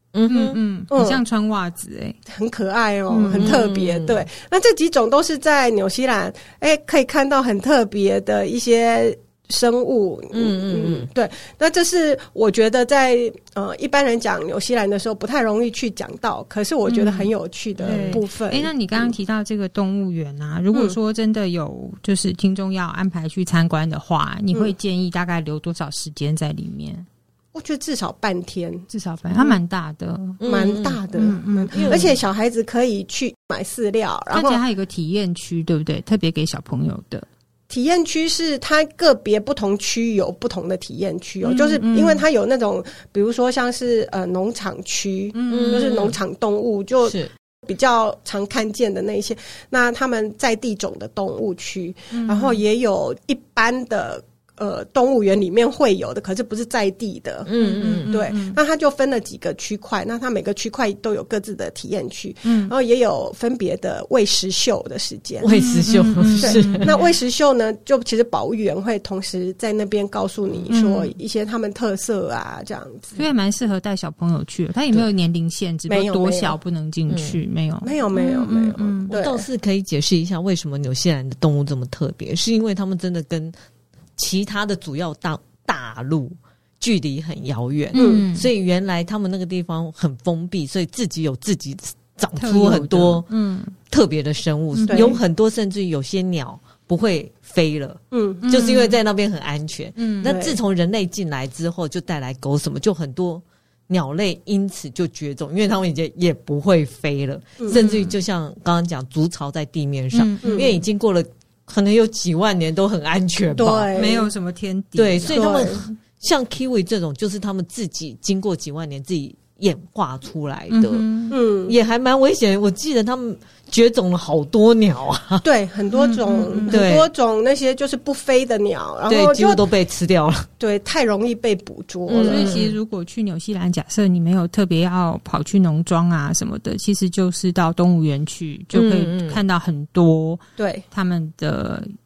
嗯嗯哼，嗯，嗯很像穿袜子哎，很可爱哦，嗯很特别。嗯对，那这几种都是在纽西兰，哎，可以看到很特别的一些生物，嗯嗯嗯嗯，对。那这是我觉得在呃一般人讲纽西兰的时候不太容易去讲到，可是我觉得很有趣的嗯对部分。哎，那你刚刚提到这个动物园嗯啊，如果说真的有就是听众要安排去参观的话，嗯你会建议大概留多少时间在里面？我觉得至少半天，至少嗯反正它蛮大的，蛮大的，嗯嗯蛮因为而且小孩子可以去买饲料，然而后且它有个体验区，对不对？特别给小朋友的。体验区是它个别不同区有不同的体验区哦，嗯就是因为嗯它有那种，比如说像是呃农场区，嗯就是农场动物，就是比较常看见的那一些，那他们在地种的动物区，嗯然后也有一般的呃动物园里面会有的，可是不是在地的。嗯嗯对嗯，那它就分了几个区块，那它每个区块都有各自的体验区，嗯然，后也有分别的喂食秀的时间嗯，。喂食秀嗯嗯是嗯那喂食秀呢，就其实保育员会同时在那边告诉你说嗯一些他们特色啊，这样子。所以蛮适合带小朋友去的，它也没有年龄限制，没有都多没有小不能进去，没有，没有没有嗯没有，嗯嗯对，倒是可以解释一下为什么纽西兰的动物这么特别，是因为他们真的跟其他的主要大大陆距离很遥远，嗯所以原来他们那个地方很封闭，所以自己有自己长特有出的很多嗯，特别的生物嗯，对有很多甚至于有些鸟不会飞了，嗯嗯就是因为在那边很安全。嗯那对自从人类进来之后，就带来狗什么，就很多鸟类因此就绝种，因为它们已经也不会飞了，嗯甚至于就像刚刚讲，筑巢在地面上，嗯因为已经过了可能有几万年都很安全吧。对，没有什么天敌，对，所以他对们像 kiwi 这种，就是他们自己经过几万年自己演化出来嗯的，哼嗯，也还蛮危险。我记得他们绝种了好多鸟啊，对，很多种嗯嗯嗯很多对种那些就是不飞的鸟，然后对，几就乎都被吃掉了。对太容易被捕捉嗯了所。以其实如果去纽西兰，假设你没有特别要跑去农庄啊什么的，其实就是到动物园去，就可嗯以嗯看到很多对他们的